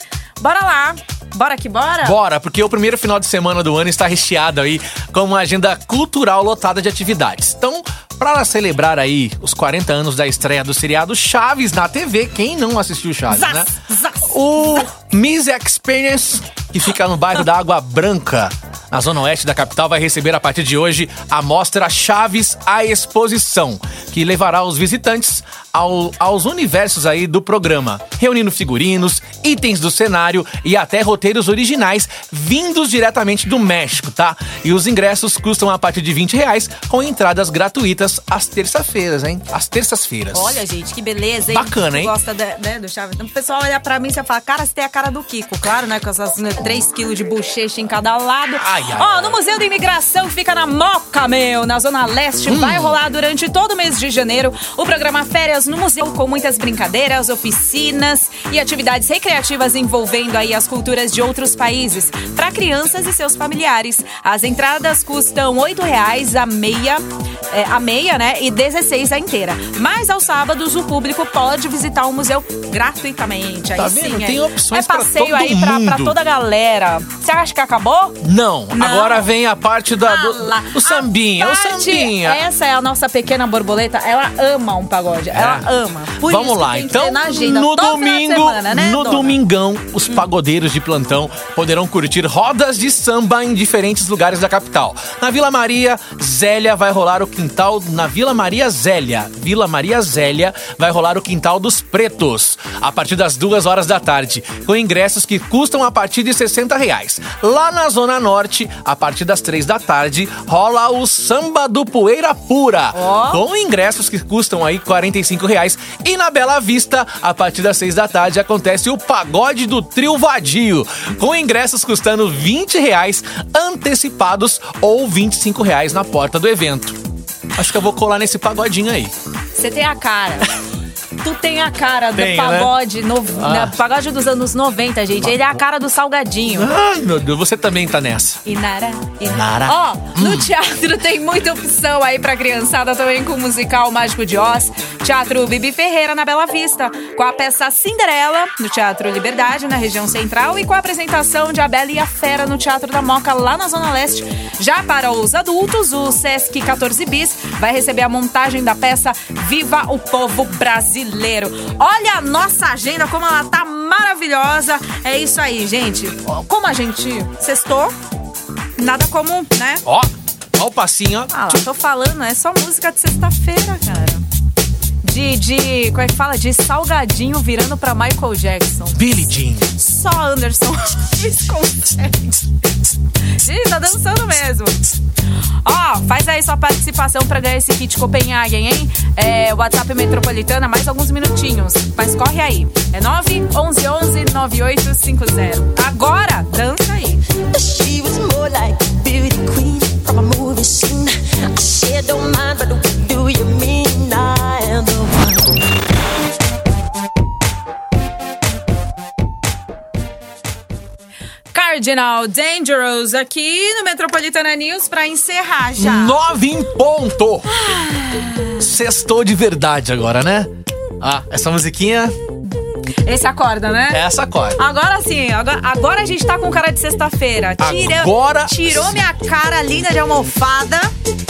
Bora lá! Bora que bora? Bora, porque o primeiro final de semana do ano está recheado aí com uma agenda cultural lotada de atividades. Então, para celebrar aí os 40 anos da estreia do seriado Chaves na TV, quem não assistiu Chaves, Zaz, né? zaz. O Miss Experience, que fica no bairro da Água Branca, na zona oeste da capital, vai receber a partir de hoje a mostra Chaves à Exposição, que levará os visitantes ao- aos universos aí do programa, reunindo figurinos, itens do cenário e até roteiros originais vindos diretamente do México, tá? E os ingressos custam a partir de 20 reais, com entradas gratuitas às terça-feiras, hein? Às terças-feiras. Olha, gente, que beleza, hein? Bacana, Tu hein? gosta da- né, do Chaves. Então, o pessoal olha pra mim e você fala, cara, você tem a cara do Kiko. Claro, né? Com essas 3 quilos de bochecha em cada lado. Ai, ai, Ó, ai. no Museu da Imigração, que fica na Moca, meu, na Zona Leste. Vai Hum. rolar durante todo o mês de janeiro o programa Férias no Museu, com muitas brincadeiras, oficinas e atividades recreativas envolvendo aí as culturas de outros países para crianças e seus familiares. As entradas custam R$ 8,00 a meia, é, a meia, né? E 16 a inteira. Mas aos sábados o público pode visitar o museu gratuitamente. Aí Tá sim, vendo? aí- Tem opções É pra passeio todo aí pra, pra mundo. toda a galera. Você acha que acabou? Não, Não. agora vem a parte da, do, Ah lá, o sambinha, a o parte- sambinha. É. Essa é a nossa pequena borboleta. Ela ama um pagode. Ela ama. Por Vamos isso que lá, tem que então ter na agenda no todo final de domingo, semana, né, no dona? domingão, os pagodeiros de plantão poderão curtir rodas de samba em diferentes lugares da capital. Na Vila Maria, Zélia vai rolar o, quintal na Vila Maria Zélia. Vila Maria Zélia vai rolar o Quintal dos Pretos, a partir das duas horas da tarde, com ingressos que custam a partir de 60 reais. Lá na Zona Norte, a partir das três da tarde, rola o Samba do Poeira Pura, com ingressos que custam aí 45 reais. E na Bela Vista, a partir das seis da tarde, acontece o Pagode do Trio Vadio, com ingressos custando 20 reais antecipados ou 25 reais na porta do evento. Acho que eu vou colar nesse pagodinho aí. Você tem a cara. Tu tem a cara do Tenho, pagode, no- Ah. na- pagode dos anos 90, gente. Ele é a cara do salgadinho. Ai, meu Deus, você também tá nessa. Inara, Inara. Ó, no teatro tem muita opção aí pra criançada também com o musical Mágico de Oz. Teatro Bibi Ferreira na Bela Vista, com a peça Cinderela no Teatro Liberdade na região central e com a apresentação de A Bela e a Fera no Teatro da Moca lá na Zona Leste. Já para os adultos, o SESC 14 Bis vai receber a montagem da peça Viva o Povo Brasileiro. Olha a nossa agenda como ela tá maravilhosa. É isso aí, gente. Como a gente sextou, Nada como, né? Ó, ó o passinho, ó. Ah lá, tô falando, é só música de sexta-feira, cara. De, de, como é que fala? De salgadinho virando pra Michael Jackson. Billy Jean. Só Anderson Luiz consegue. Ih, tá dançando mesmo. Ó, faz aí sua participação pra ganhar esse kit Copenhagen, hein? É, WhatsApp Metropolitana, mais alguns minutinhos. Mas corre aí. É 9 11 11 9850. Agora, dança aí. She was more like a beauty queen from a movie scene. I said, don't mind, but what do you mean? I am the one. Cardinal Dangerous aqui no Metropolitana News pra encerrar já. Nove em ponto. Sextou de verdade agora, né? Ah, essa musiquinha Esse acorda, né? é essa corda. Agora sim, agora, agora a gente tá com cara de sexta-feira. Tira- Agora- Tirou minha cara linda de almofada.